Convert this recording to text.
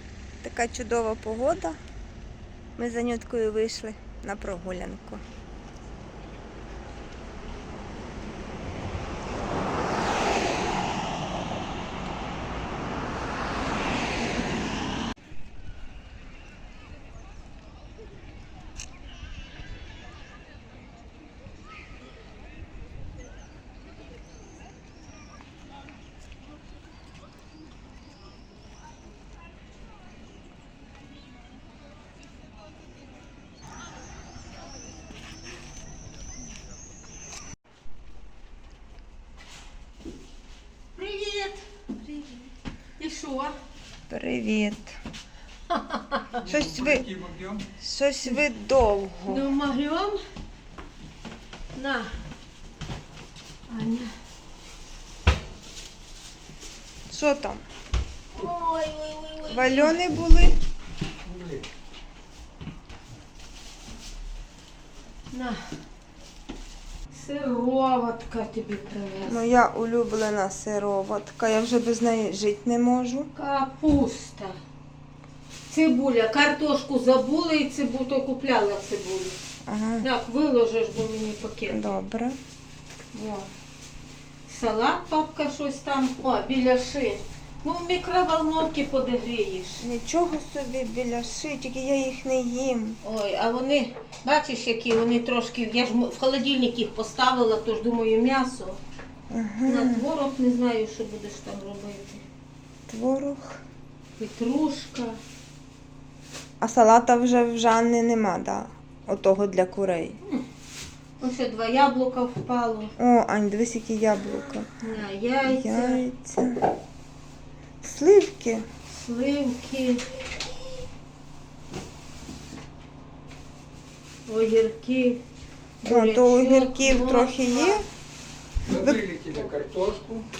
Така чудова погода. Ми з Анюткою вийшли на прогулянку. Привіт! Привіт. І що? Привіт! Щось ви, щось ви довго. Ну, могрем? На. Аня. Що там? Вальони були? На. Сироватка тобі принесла. Моя улюблена сироватка. Я вже без неї жити не можу. Капуста. Цибуля. Картошку забула і цибулю, то купляла цибулю. Ага, Так, виложиш, бо мені пакет. добре. О. Салат папка щось там. О, біля біляши. Ну, в мікроволновці подогрієш. Нічого собі біляши, тільки я їх не їм. Ой, а вони, бачиш, які вони трошки. Я ж в холодильник їх поставила, тож думаю, м'ясо. Ага. На творог не знаю, що будеш там робити. Творог. Петрушка. А салата вже в Жанни нема, да? Отого для курей. Ось ще два яблука впало. О, Ань, дивись, які яблука. На яйця, Яйця. Сливки. сливки. Огірки. Да, то огірків трохи морква. Є. Вилетіли картошку.